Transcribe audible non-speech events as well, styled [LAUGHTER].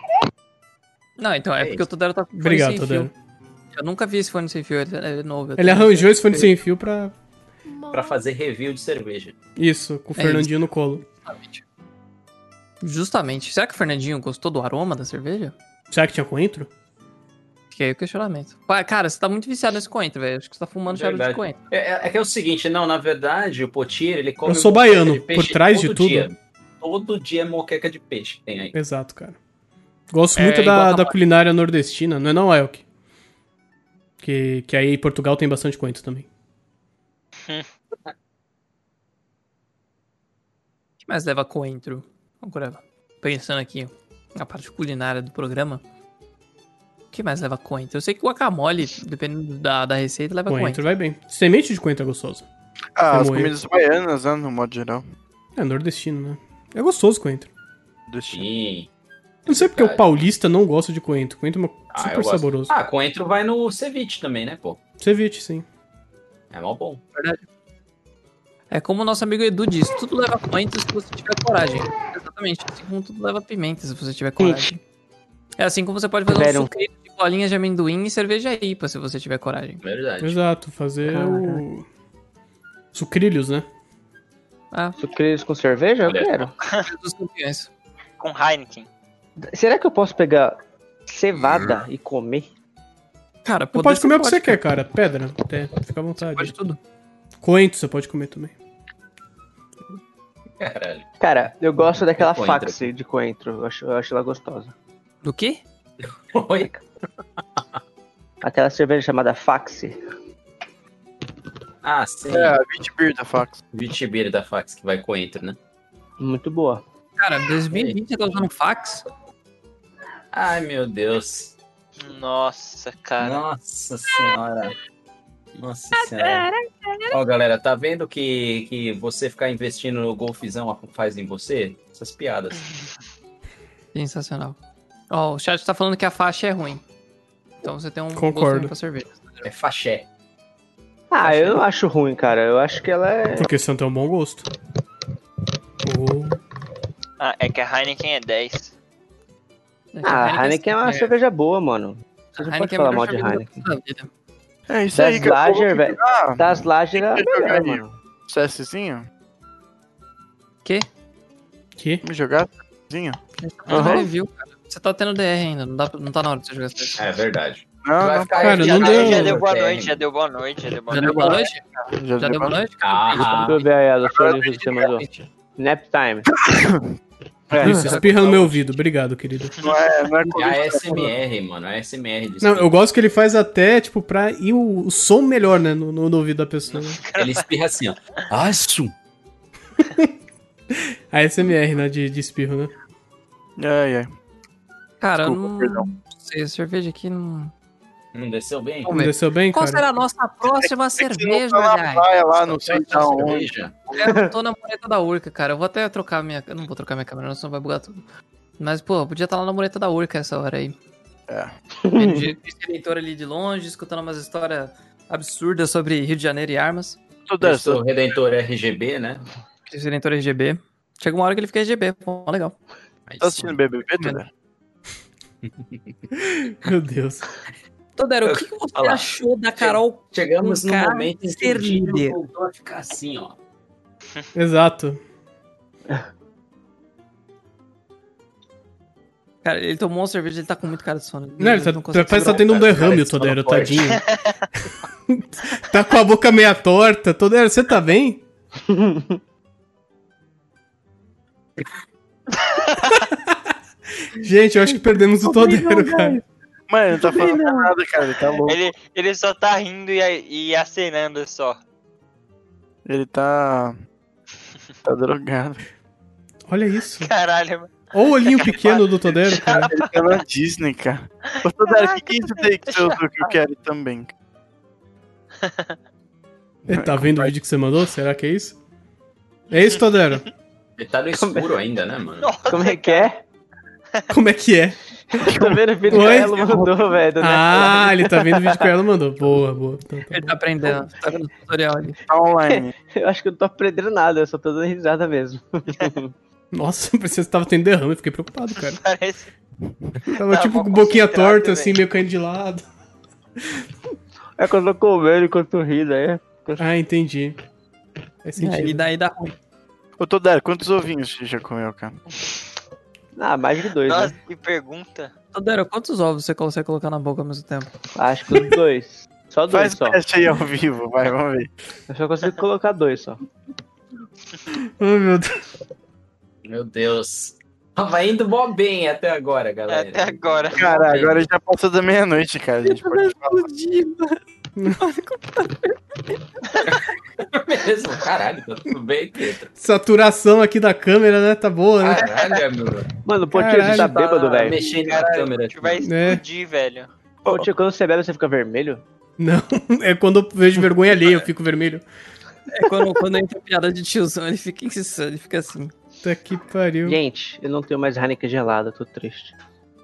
Não, então, é porque o Todero tá com fone Obrigado, sem Todero. fio. Eu nunca vi esse fone sem fio, ele é novo. eu Ele tô- arranjou esse fone sem fio pra. Pra fazer review de cerveja. Isso, com o É Fernandinho no colo. Justamente. Será que o Fernandinho gostou do aroma da cerveja? Será que tinha coentro? Fiquei aí o questionamento. Pá, Cara, você tá muito viciado nesse coentro, velho. Acho que você tá fumando charuto de Verdade. coentro. É, é- é que é o seguinte, não, na verdade, o Potira, ele come... Eu sou moqueca baiano, de peixe por trás de todo tudo. dia. Todo dia é moqueca de peixe que tem aí. Exato, cara. Gosto É, muito igual da, a da Mari. culinária nordestina, não é não, Elk? Que, que aí em Portugal tem bastante coentro também. que mais leva coentro? Agora, pensando aqui na parte culinária do programa, o que mais leva coentro? Eu sei que o guacamole, dependendo da, da receita, leva coentro, né? coentro. vai bem. Semente de coentro é gostosa. Ah, Você as moer. comidas baianas, né? No modo geral. É nordestino, né? É gostoso coentro. Sim. Eu não sei porque o paulista não gosta de coentro. Coentro é uma- Ah, eu super gosto. saboroso. Ah, coentro vai no ceviche também, né, pô? Ceviche, sim. É mó bom. Verdade. É como o nosso amigo Edu diz, tudo leva coentro se você tiver coragem. Exatamente, assim como tudo leva pimenta se você tiver coragem. É assim como você pode fazer Tiveram. um sucrilho de bolinhas de amendoim e cerveja IPA se você tiver coragem. é Verdade. Exato, fazer o. Sucrilhos, né? Ah. Sucrilhos com cerveja? Eu Olha. quero. Dos campeões. Com Heineken. Será que eu posso pegar cevada Hum. e comer? Cara, Você pode comer o que você quer, cara. Pedra, até. Fica à vontade. pode tudo. Coentro você pode comer também. Caralho. [LAUGHS] Cara, eu gosto daquela coentro. faxe de coentro. Eu acho, eu acho ela gostosa. Do quê? Oi? Aquela cerveja chamada faxe. Ah, sim. É, a Vitibir da Fax. Vitibir da Fax, que vai coentro, né? Muito boa. Cara, 2020 você tá usando fax? Ai, meu Deus. Nossa, cara. Nossa senhora. Nossa senhora. Ó, galera, tá vendo que, que você ficar investindo no golfizão faz em você? Essas piadas. Sensacional. Ó, o chat tá falando que a faixa é ruim. Então você tem um gosto ruim Concordo. pra cerveja. É faché. Ah, eu não acho ruim, cara. Eu acho que ela é. Porque você não tem um bom gosto. Ou- Ah, é que a Heineken é 10. Ah, a Heineken é uma cerveja boa, mano. Você não pode Heineken é a falar melhor mal de cerveja Heineken. É isso das aí, cara. Lager, velho. Das Lager é a melhor, mano. CSzinho? Quê? Que? Me jogar CSzinho? Mas não viu, tá cara. Você tá tendo DR ainda, não, dá, pra- não tá na hora de você jogar essa cerveja. É verdade. Não, Vai não, ficar Ah, cara, aí, não já, deu. já deu Boa boa noite, noite. já deu boa noite, já deu boa Já noite. deu boa noite? Já deu boa noite? Ah, Deixa eu ver aí ela, só olhar o que você mandou. Nap time. Isso, espirra no meu ouvido. Obrigado, querido. É, Não é, não é É a SMR, mano. É a SMR disso. Não, eu gosto que ele faz até, tipo, pra ir o, o som melhor, né? No, no, no ouvido da pessoa. né? Ele espirra assim, ó. Acho. A SMR, né? De, de espirro, né? Ai, ai. Cara, Desculpa, eu não não sei, a cerveja aqui não... Não desceu bem? Não desceu bem, Qual cara? será a nossa próxima cerveja, Jai? Vai lá, não sei da então, onde. Cerveja. É, Eu tô na mureta da Urca, cara. Eu vou até trocar minha... Eu não vou trocar minha câmera, senão vai bugar tudo. Mas, pô, podia estar lá na mureta da Urca essa hora aí. É. [LAUGHS] Eleitor ali de longe, escutando umas histórias absurdas sobre Rio de Janeiro e armas. um, tá Cristo Redentor RGB, né? Cristo Redentor RGB. Chega uma hora que ele fica RGB. Pô, legal. Tá assistindo BBB, Tudor? Meu Deus. Todero, o que que você Olha lá. achou da Carol Chegamos no Conká momento em que ser o Gino líder? voltou a ficar assim, ó. Exato. Cara, ele tomou uma cerveja, ele tá com muito cara de sono. Não, ele tá, consegue parece que tá segurar. tendo um derrame, o Todero, tadinho. tá com a boca meia torta. Todero, você tá [LAUGHS] bem? Gente, eu acho que perdemos o Todero, cara. Mano, não tá falando nada, cara. Ele tá louco. Ele, ele só tá rindo e, e acenando só. Ele [LAUGHS] tá. Tá drogado. Olha isso. Caralho, [LAUGHS] mano. Olha o olhinho pequeno do Todero, cara. Ele tá na Disney, cara. Ô, Todero, o que que isso tem que eu, que eu quero também? Ele tá vendo o vídeo que você mandou? Será que é isso? É isso, Todero? Ele tá no escuro ainda, né, mano? Como é que é? [LAUGHS] Como é que é? Tá vendo o vídeo que Oi? ela mandou, velho? né? Ah, ele tá vendo o vídeo que ela mandou. Boa, boa. Então, tá Ele tá aprendendo, tá vendo o tutorial ali. Tá online. Eu acho que eu não tô aprendendo nada, eu só tô dando risada mesmo. Nossa, [LAUGHS] parecia que você tava tendo derrame, eu fiquei preocupado, cara. Parece. Tava Tá, tipo mó com boquinha concentrado, torta, assim, velho. meio caindo de lado. É quando eu tô comendo enquanto tô rindo, aí. Ah, entendi. Faz E sentido. daí dá ruim. Ô, Todero, quantos ovinhos você já comeu, cara? Ah, mais de dois, Nossa, né? que pergunta. Todero, quantos ovos você consegue colocar na boca ao mesmo tempo? Acho que os dois. Só Faz dois só. o teste aí ao vivo, vai, vamos ver. Eu só consigo colocar dois só. Ai, meu Deus. Meu Deus. Tava indo mó bem até agora, galera. Até agora. Cara, agora já passou da meia-noite, cara. A gente pode falar. [LAUGHS] mesmo. Caralho, tá tudo bem, Pedro. Saturação aqui da câmera, né? Tá boa, Ah, né? Caralho, meu. Mano, o Pontinho, você tá Caralho. [LAUGHS] bêbado, Tá velho. mexendo na Caralho, câmera. a gente vai Né? explodir, velho. Pontinho, quando você bebe, você fica vermelho? Não, é quando eu vejo vergonha alheia, eu fico vermelho. É quando, quando entra piada de tiozão, ele fica insano, ele fica assim. Puta que Hum. pariu. Gente, eu não tenho mais Heineken gelada, tô [LAUGHS] triste.